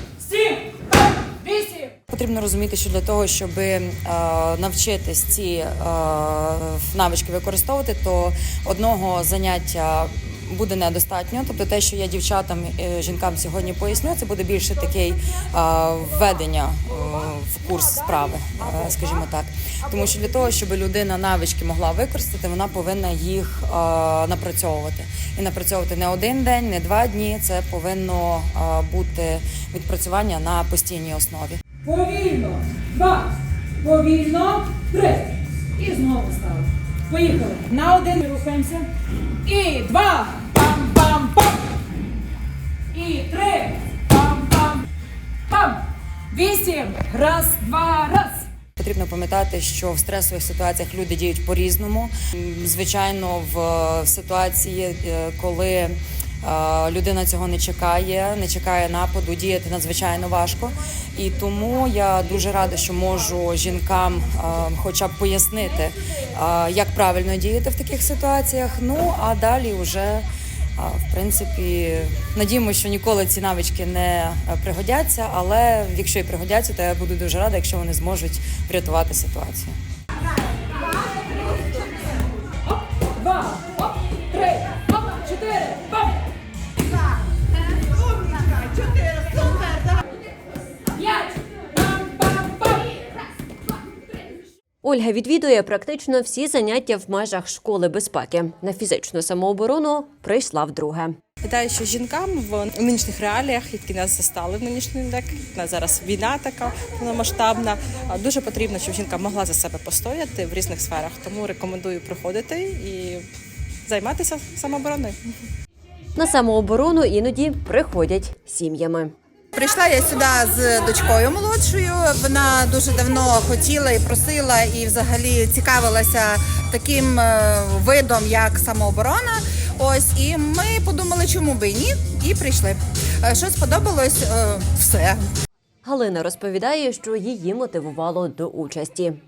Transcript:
сім, вісім. Потрібно розуміти, що для того, щоб е, навчитись ці е, навички використовувати, то одного заняття буде недостатньо. Тобто, те, що я дівчатам е, жінкам сьогодні поясню, це буде більше такий введення в курс справи, е, скажімо так. Тому що для того, щоб людина навички могла використати, вона повинна їх е, напрацьовувати. І напрацьовувати не один день, не два дні. Це повинно е, бути відпрацювання на постійній основі. Повільно. Два. Повільно. Три. І знову стали. Поїхали. На один рухаємося. І два. Пам-пам-пам. І три. Вісім. Раз, два, раз. Потрібно пам'ятати, що в стресових ситуаціях люди діють по-різному. Звичайно, в е, ситуації, е, коли е, людина цього не чекає, не чекає нападу, діяти надзвичайно важко. І тому я дуже рада, що можу жінкам хоча б пояснити, як правильно діяти в таких ситуаціях. Ну а далі вже. В принципі, надіємося, що ніколи ці навички не е, пригодяться, але якщо і пригодяться, то я буду дуже рада, якщо вони зможуть врятувати ситуацію. Ольга відвідує практично всі заняття в межах школи безпеки. На фізичну самооборону прийшла вдруге. Вітаю, що жінкам в нинішніх реаліях, які нас застали в нинішній век, на зараз війна така повномасштабна. Дуже потрібно, щоб жінка могла за себе постояти в різних сферах. Тому рекомендую приходити і займатися самообороною. На самооборону іноді приходять сім'ями. Прийшла я сюди з дочкою молодшою. Вона дуже давно хотіла і просила, і взагалі цікавилася таким е, видом, як самооборона. Ось і ми подумали, чому би і ні, і прийшли. Е, Що сподобалось, Е, все. Галина розповідає, що її мотивувало до участі.